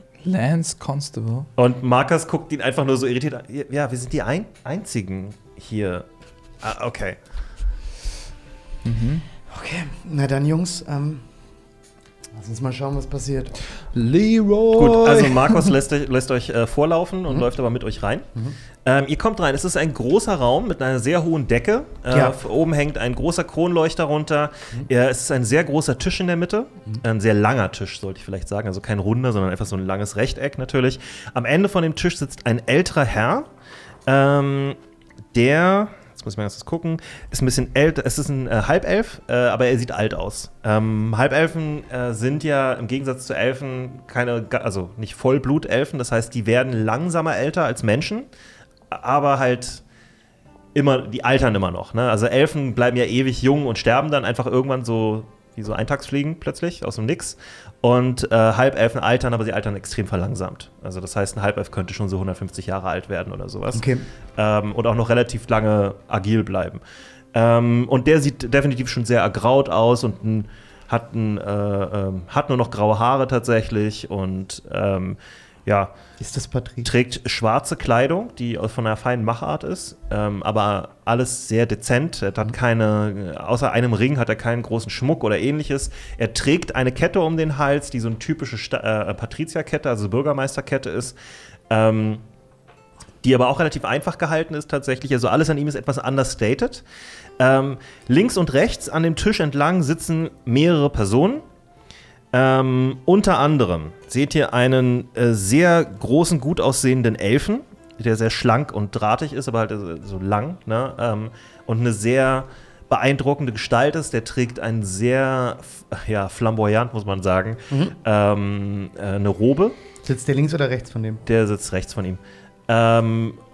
Lance Constable. Und Markus guckt ihn einfach nur so irritiert an. Ja, wir sind die ein einzigen hier. Ah, okay. Okay, na dann, Jungs. Ähm, lass uns mal schauen, was passiert. Leroy. Gut, also Markus lässt euch, lässt euch äh, vorlaufen und läuft aber mit euch rein. Ähm, ihr kommt rein. Es ist ein großer Raum mit einer sehr hohen Decke. Äh, Ja. Oben hängt ein großer Kronleuchter runter. Äh, es ist ein sehr großer Tisch in der Mitte. Ein sehr langer Tisch, sollte ich vielleicht sagen. Also kein runder, sondern einfach so ein langes Rechteck natürlich. Am Ende von dem Tisch sitzt ein älterer Herr. Ähm, der, jetzt muss ich mal ganz kurz gucken, ist ein bisschen älter, es ist ein äh, Halbelf, äh, aber er sieht alt aus. Ähm, Halbelfen äh, sind ja im Gegensatz zu Elfen keine, ga- also nicht Vollblutelfen, das heißt, die werden langsamer älter als Menschen, aber halt immer, die altern immer noch. Ne? Also Elfen bleiben ja ewig jung und sterben dann einfach irgendwann so wie so Eintagsfliegen plötzlich aus dem Nix. Und äh, Halbelfen altern, aber sie altern extrem verlangsamt. Also das heißt, ein Halbelf könnte schon so 150 Jahre alt werden oder sowas Okay. ähm, und auch noch relativ lange agil bleiben. Ähm, und der sieht definitiv schon sehr ergraut aus und n, hat, n, äh, ähm, hat nur noch graue Haare tatsächlich und ähm, ja, Ist das Patrick? trägt schwarze Kleidung, die aus- von einer feinen Machart ist, ähm, aber alles sehr dezent. Er hat keine, außer einem Ring hat er keinen großen Schmuck oder ähnliches. Er trägt eine Kette um den Hals, die so eine typische Sta äh, Patrizierkette, also Bürgermeisterkette ist. Ähm, die aber auch relativ einfach gehalten ist tatsächlich. Also alles an ihm ist etwas understated. Ähm, links und rechts an dem Tisch entlang sitzen mehrere Personen. Ähm, unter anderem seht ihr einen äh, sehr großen, gut aussehenden Elfen, der sehr schlank und drahtig ist, aber halt äh, so lang. Ne? Ähm, und eine sehr beeindruckende Gestalt ist. Der trägt einen sehr, f- ja, flamboyant, muss man sagen, ähm, äh, eine Robe Sitzt der links oder rechts von dem? der sitzt rechts von ihm. Ähm,